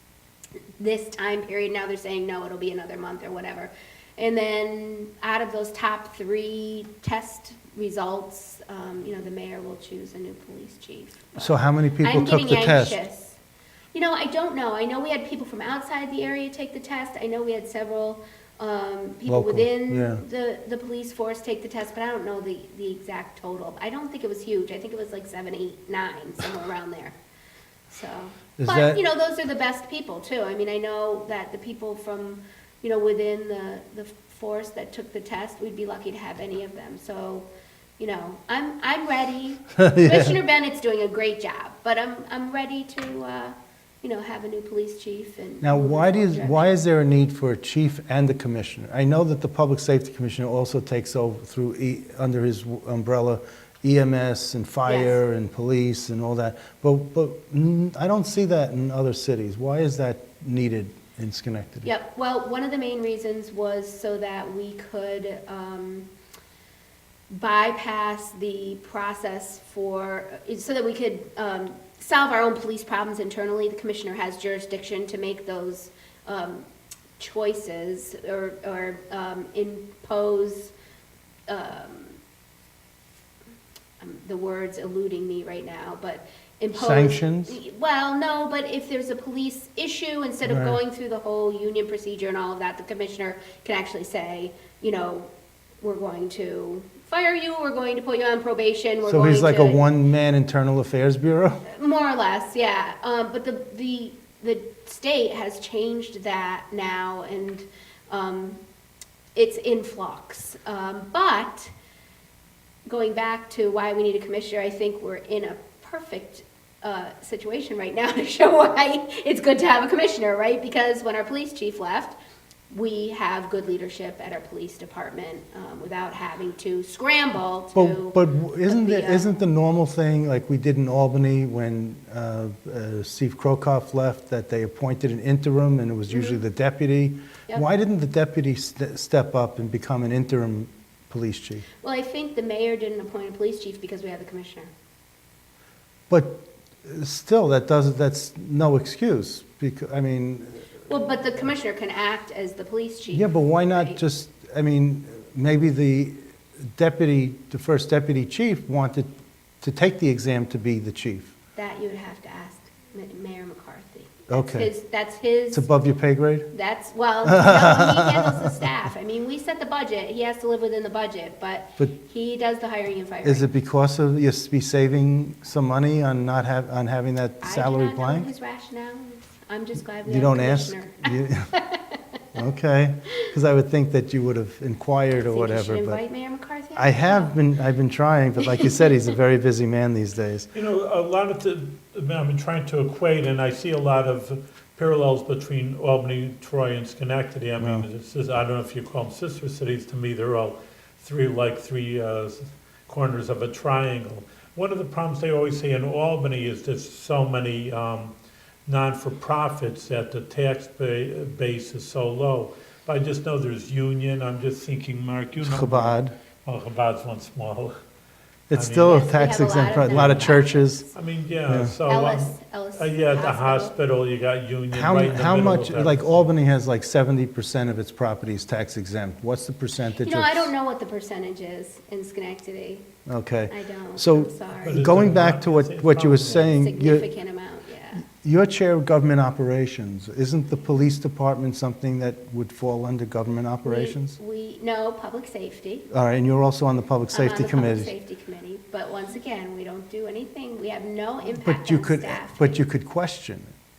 this time period. Now they're saying, no, it'll be another month or whatever. And then out of those top three test results, um, you know, the mayor will choose a new police chief. So how many people I'm took getting the test? anxious. You know, I don't know. I know we had people from outside the area take the test. I know we had several um, people Local, within yeah. the, the police force take the test, but I don't know the, the exact total. I don't think it was huge. I think it was like seven, eight, nine, somewhere around there. So, Is but, that- you know, those are the best people too. I mean, I know that the people from, you know, within the, the force that took the test, we'd be lucky to have any of them. So, you know, I'm, I'm ready. Commissioner Bennett's doing a great job, but I'm, I'm ready to, uh, you know, have a new police chief and. Now, why do, you- Yeah. why is there a need for a chief and a commissioner? I know that the public safety commissioner also takes over through, E- under his w- umbrella EMS and fire and police and all that, but, but mm, I don't see that in other cities. Why is that needed in Schenectady? Yep, well, one of the main reasons was so that we could um, bypass the process for, so that we could um, solve our own police problems internally. The commissioner has jurisdiction to make those um, choices or or um, impose, um, um, the word's eluding me right now, but impose. Sanctions? Well, no, but if there's a police issue, instead of Right. going through the whole union procedure and all of that, the commissioner can actually say, you know, we're going to fire you, we're going to put you on probation, we're So going to. he's like a one-man internal affairs bureau? More or less, yeah. Um, but the, the, the state has changed that now and, um, it's in flux. Um, but going back to why we need a commissioner, I think we're in a perfect uh, situation right now to show why it's good to have a commissioner, right? Because when our police chief left, we have good leadership at our police department um, without having to scramble to. But, but isn't, the, the- uh, isn't the normal thing, like we did in Albany when uh, uh, Steve Krokoff left, that they appointed an interim and it was usually the deputy? Mm-hmm. Yep. Why didn't the deputy ste- step up and become an interim police chief? Well, I think the mayor didn't appoint a police chief because we have the commissioner. But uh, still, that doesn't, that's no excuse, because, I mean, Well, but the commissioner can act as the police chief. yeah, but why not Right. just, I mean, maybe the deputy, the first deputy chief wanted to take the exam to be the chief. That you would have to ask Ma- Mayor McCarthy. Okay. His- That's his, It's above your pay grade? that's, well, no, he handles the staff. I mean, we set the budget, he has to live within the budget, but But- he does the hiring and Is firing. it because of, you be saving some money on not have, on having that I do salary not know blank? his rationale. I'm just glad we You have a don't ask? commissioner. You- Okay, because I would think that you would have inquired or Think you should whatever, but invite Mayor McCarthy? I have been, I've been trying, but like you said, he's a very busy man these days. You know, a lot of the, I mean, I've been trying to equate, and I see a lot of parallels between Albany, Troy, and Schenectady. I mean, this is, I don't know if you call them sister cities, to me, they're all three, like three uh, s- corners of a triangle. One of the problems they always say in Albany is there's so many um, non-for-profits that the tax ba- base is so low. But I just know there's Union, I'm just thinking, Mark, you know. Chabad, Well, Chabad's one smaller. it's I still mean- a Yes, we tax have a lot exempt, of pro- a lot of nonprofits. churches. I mean, Yeah. yeah, so. um, Ellis, Ellis. Uh, yeah, at the hospital, you got Union How, right in the how middle much, of that. like Albany has like seventy percent of its properties tax exempt, what's the percentage You know, of? I don't know what the percentage is in Schenectady. Okay. I don't, So, I'm But sorry. it's Going a back to what, lot- what you were it's probably saying, you Significant amount, yeah. Your chair of government operations, isn't the police department something that would fall under government We- operations? We, no, public safety. All right, and you're also on the public I'm on safety the Public committee. Safety Committee, but once again, we don't do anything, we have no impact But you on could, staff. but you could question it.